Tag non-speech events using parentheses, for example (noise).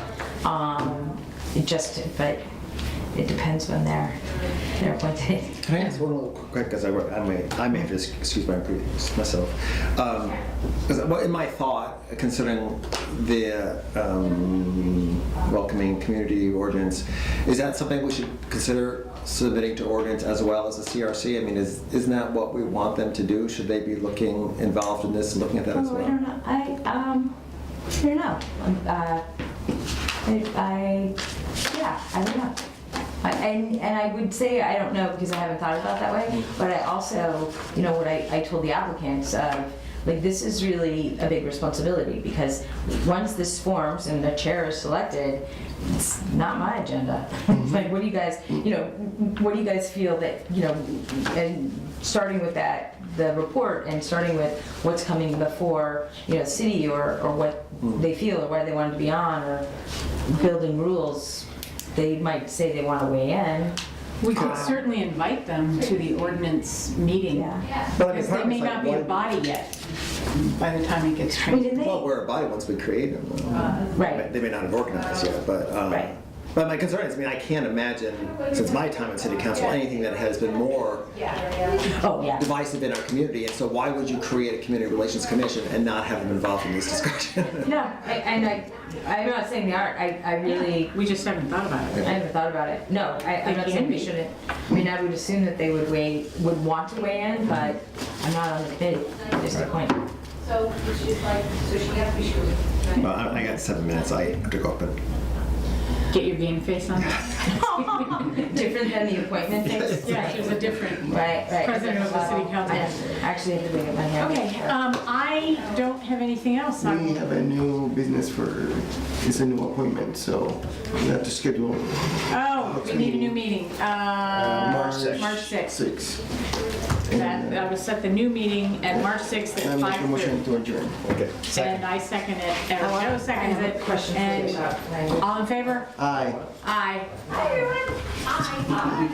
Um, it just, but it depends when they're, they're appointed. (laughs) Can I ask one little quick, quick as I work, I may, I may have to excuse my previous myself. Um, 'cause what in my thought, considering the um, welcoming community ordinance, is that something we should consider submitting to ordinance as well as the CRC? I mean, is, isn't that what we want them to do? Should they be looking, involved in this, and looking at that as Oh, I don't well? know, I, um, I don't know. Uh, I, I, yeah, I don't know. I- And, and I would say, I don't know, because I haven't thought about it that way, Mm. but I also, you know, what I, I told the applicants of, like, this is really a big responsibility, because once this forms and the chair is selected, it's not my agenda. It's (laughs) like, what do you guys, you know, what do you guys feel that, you know, and starting with that, the report, and starting with what's coming before, you know, city, or, or what they feel, or why they want to be on, or building rules, they might say they want to weigh in. we could certainly invite them to the ordinance meeting. But I mean, Because part they of may it's like, not be a why- body yet by the time it gets I mean, trained. did Well, they? we're a body once we create them. Right. They may not have organized yet, but, um, Right. but my concern is, I mean, I can't imagine, since my time in city council, anything that has been more Oh, yeah. divisive in our community, and so why would you create a community relations commission and not have them involved in this discussion? No, I- and I, I'm not saying they aren't, I, I really, We just haven't thought about I it. haven't thought about it. No, I, I'm They not can saying we be. shouldn't. I mean, I would assume that they would weigh, would want to weigh in, but I'm not on the committee, just a point. So she's like, so she has to be shooting, right? Well, I, I got seven minutes, I have to go up and. Get your game face on. (laughs) Different than the appointment things. Yeah, there's a different. Right, right. President of the city council. I actually have to look at my hair. Okay, um, I don't have anything else. on- We have a new business for, it's a new appointment, so we have to schedule. Oh, we need a new meeting. Uh, March 6th. Six. That, I will set the new meeting at March 6th uh, And I at make a 5:30. motion to adjourn. Okay. And I second it, and Joe seconds I have it. a question for you And about language. All in favor? Aye. Aye.